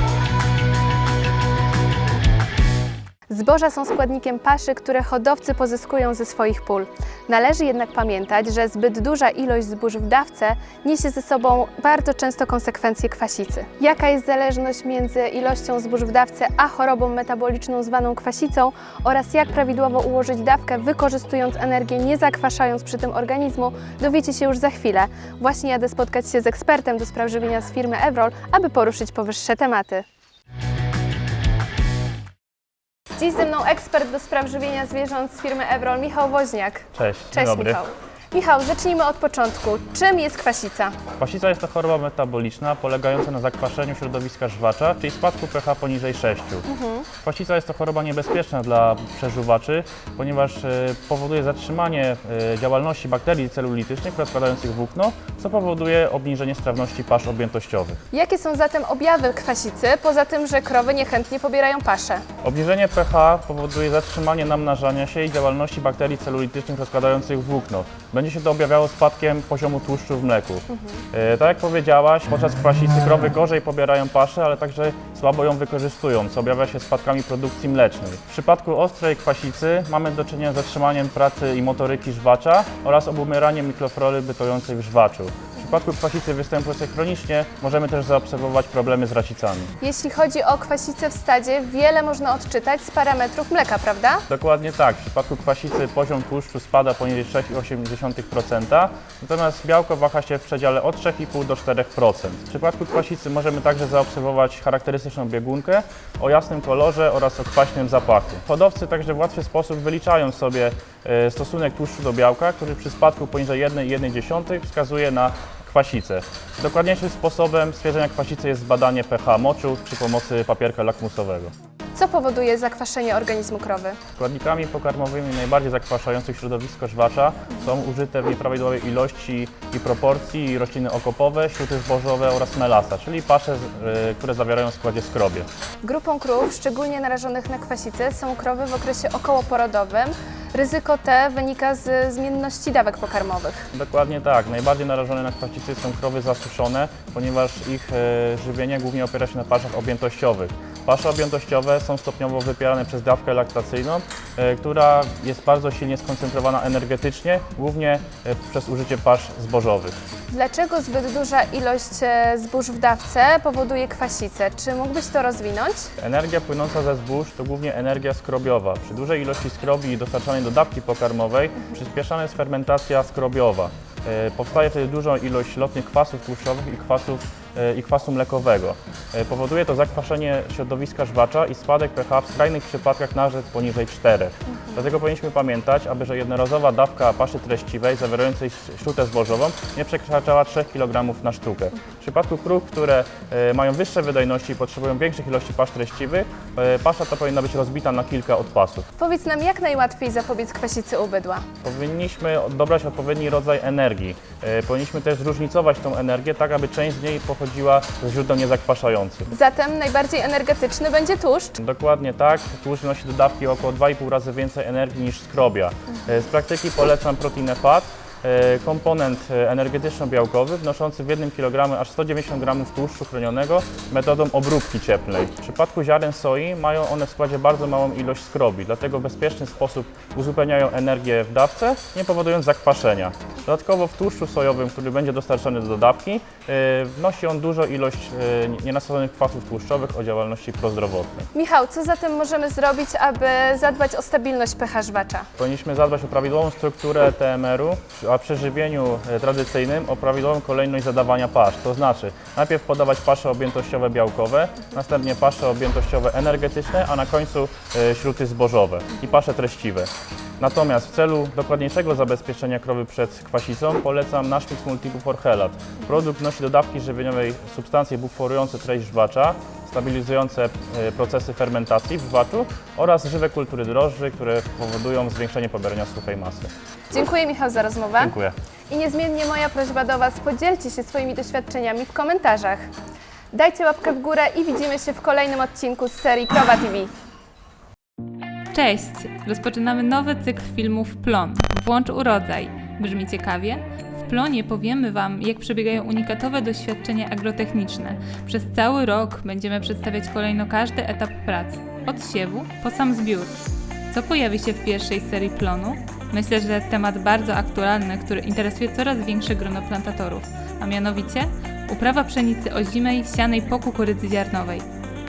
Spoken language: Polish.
Zboża są składnikiem paszy, które hodowcy pozyskują ze swoich pól. Należy jednak pamiętać, że zbyt duża ilość zbóż w dawce niesie ze sobą bardzo często konsekwencje kwasicy. Jaka jest zależność między ilością zbóż w dawce a chorobą metaboliczną zwaną kwasicą oraz jak prawidłowo ułożyć dawkę, wykorzystując energię, nie zakwaszając przy tym organizmu, dowiecie się już za chwilę. Właśnie jadę spotkać się z ekspertem do spraw żywienia z firmy Evrol, aby poruszyć powyższe tematy. Dziś ze mną ekspert do spraw żywienia zwierząt z firmy Evrol, Michał Woźniak. Cześć, Cześć. Michał. Michał, zacznijmy od początku. Czym jest kwasica? Kwasica jest to choroba metaboliczna polegająca na zakwaszeniu środowiska żwacza, czyli spadku pH poniżej 6. Kwasica jest to choroba niebezpieczna dla przeżuwaczy, ponieważ e, powoduje zatrzymanie e, działalności bakterii celulitycznych rozkładających włókno, co powoduje obniżenie strawności pasz objętościowych. Jakie są zatem objawy kwasicy, poza tym, że krowy niechętnie pobierają paszę? Obniżenie pH powoduje zatrzymanie namnażania się i działalności bakterii celulitycznych rozkładających włókno. Będzie się to objawiało spadkiem poziomu tłuszczu w mleku. E, tak jak powiedziałaś, podczas kwasicy krowy gorzej pobierają paszę, ale także słabo ją wykorzystują, co objawia się spadkami produkcji mlecznej. W przypadku ostrej kwasicy mamy do czynienia z zatrzymaniem pracy i motoryki żwacza oraz obumieraniem mikroflory bytującej w żwaczu. W przypadku kwasicy występującej chronicznie możemy też zaobserwować problemy z racicami. Jeśli chodzi o kwasicę w stadzie, wiele można odczytać z parametrów mleka, prawda? Dokładnie tak. W przypadku kwasicy poziom tłuszczu spada poniżej 6,8%, natomiast białko waha się w przedziale od 3,5 do 4%. W przypadku kwasicy możemy także zaobserwować charakterystyczną biegunkę o jasnym kolorze oraz o kwaśnym zapachu. Hodowcy także w łatwy sposób wyliczają sobie e, stosunek tłuszczu do białka, który przy spadku poniżej 1,1 wskazuje na kwasicę. Dokładniejszym sposobem stwierdzenia kwasicy jest zbadanie pH moczu przy pomocy papierka lakmusowego. Co powoduje zakwaszenie organizmu krowy? Składnikami pokarmowymi najbardziej zakwaszających środowisko żwacza są użyte w nieprawidłowej ilości i proporcji rośliny okopowe, śruty zbożowe oraz melasa, czyli pasze, z- y, które zawierają w składzie skrobie. Grupą krów szczególnie narażonych na kwasicę są krowy w okresie okołoporodowym. Ryzyko te wynika z zmienności dawek pokarmowych. Dokładnie tak. Najbardziej narażone na kwasicę są krowy zasuszone, ponieważ ich e, żywienie głównie opiera się na paszach objętościowych. Pasze objętościowe są stopniowo wypierane przez dawkę laktacyjną, e, która jest bardzo silnie skoncentrowana energetycznie, głównie e, przez użycie pasz zbożowych. Dlaczego zbyt duża ilość e, zbóż w dawce powoduje kwasicę? Czy mógłbyś to rozwinąć? Energia płynąca ze zbóż to głównie energia skrobiowa. Przy dużej ilości skrobi dostarczanej do dawki pokarmowej przyspieszana jest fermentacja skrobiowa. Powstaje wtedy duża ilość lotnych kwasów tłuszczowych i, kwasów, i kwasu mlekowego. E, Powoduje to zakwaszenie środowiska żwacza i spadek pH w skrajnych przypadkach nawet poniżej 4. Dlatego powinniśmy pamiętać, aby że jednorazowa dawka paszy treściwej zawierającej śrutę zbożową nie przekraczała 3 kg na sztukę. W przypadku krów, które e, mają wyższe wydajności i potrzebują większych ilości pasz treściwych, e, pasza ta powinna być rozbita na kilka odpasów. Powiedz nam, jak najłatwiej zapobiec kwasicy u bydła? Powinniśmy dobrać odpowiedni rodzaj energii. E, Powinniśmy też zróżnicować tą energię, tak aby część z niej pochodziła ze źródeł niezakwaszających. Zatem najbardziej energetyczny będzie tłuszcz. Dokładnie tak. Tłuszcz wnosi do dawki około 2,5 razy więcej energii niż skrobia. E, Z praktyki polecam proteinę FAT, komponent e, energetyczno-białkowy wnoszący w 1 kg aż 190 g tłuszczu chronionego metodą obróbki cieplnej. W przypadku ziaren soi mają one w składzie bardzo małą ilość skrobi, dlatego w bezpieczny sposób uzupełniają energię w dawce, nie powodując zakwaszenia. Dodatkowo w tłuszczu sojowym, który będzie dostarczany do dawki, e, wnosi on dużo ilość e, nienasadzonych kwasów tłuszczowych o działalności prozdrowotnej. Michał, co zatem możemy zrobić, aby zadbać o stabilność pH żwacza? Powinniśmy zadbać o prawidłową strukturę TMR-u, a przy żywieniu e, tradycyjnym o prawidłową kolejność zadawania pasz. To znaczy najpierw podawać pasze objętościowe białkowe, następnie pasze objętościowe energetyczne, a na końcu e, śruty zbożowe i pasze treściwe. Natomiast w celu dokładniejszego zabezpieczenia krowy przed kwasicą polecam nasz Mix Multibufor Helat. Produkt nosi do dawki żywieniowej substancje bukforujące treść żwacza, stabilizujące e, procesy fermentacji w żwaczu oraz żywe kultury drożdży, które powodują zwiększenie pobierania suchej masy. Dziękuję Michał za rozmowę. Dziękuję. I niezmiennie moja prośba do Was, podzielcie się swoimi doświadczeniami w komentarzach. Dajcie łapkę w górę i widzimy się w kolejnym odcinku z serii Krowa TV. Cześć! Rozpoczynamy nowy cykl filmów Plon. Włącz urodzaj. Brzmi ciekawie? W Plonie powiemy Wam, jak przebiegają unikatowe doświadczenia agrotechniczne. Przez cały rok będziemy przedstawiać kolejno każdy etap pracy. od siewu po sam zbiór. Co pojawi się w pierwszej serii plonu? Myślę, że temat bardzo aktualny, który interesuje coraz większe grono plantatorów, a mianowicie uprawa pszenicy ozimej sianej po kukurydzy ziarnowej.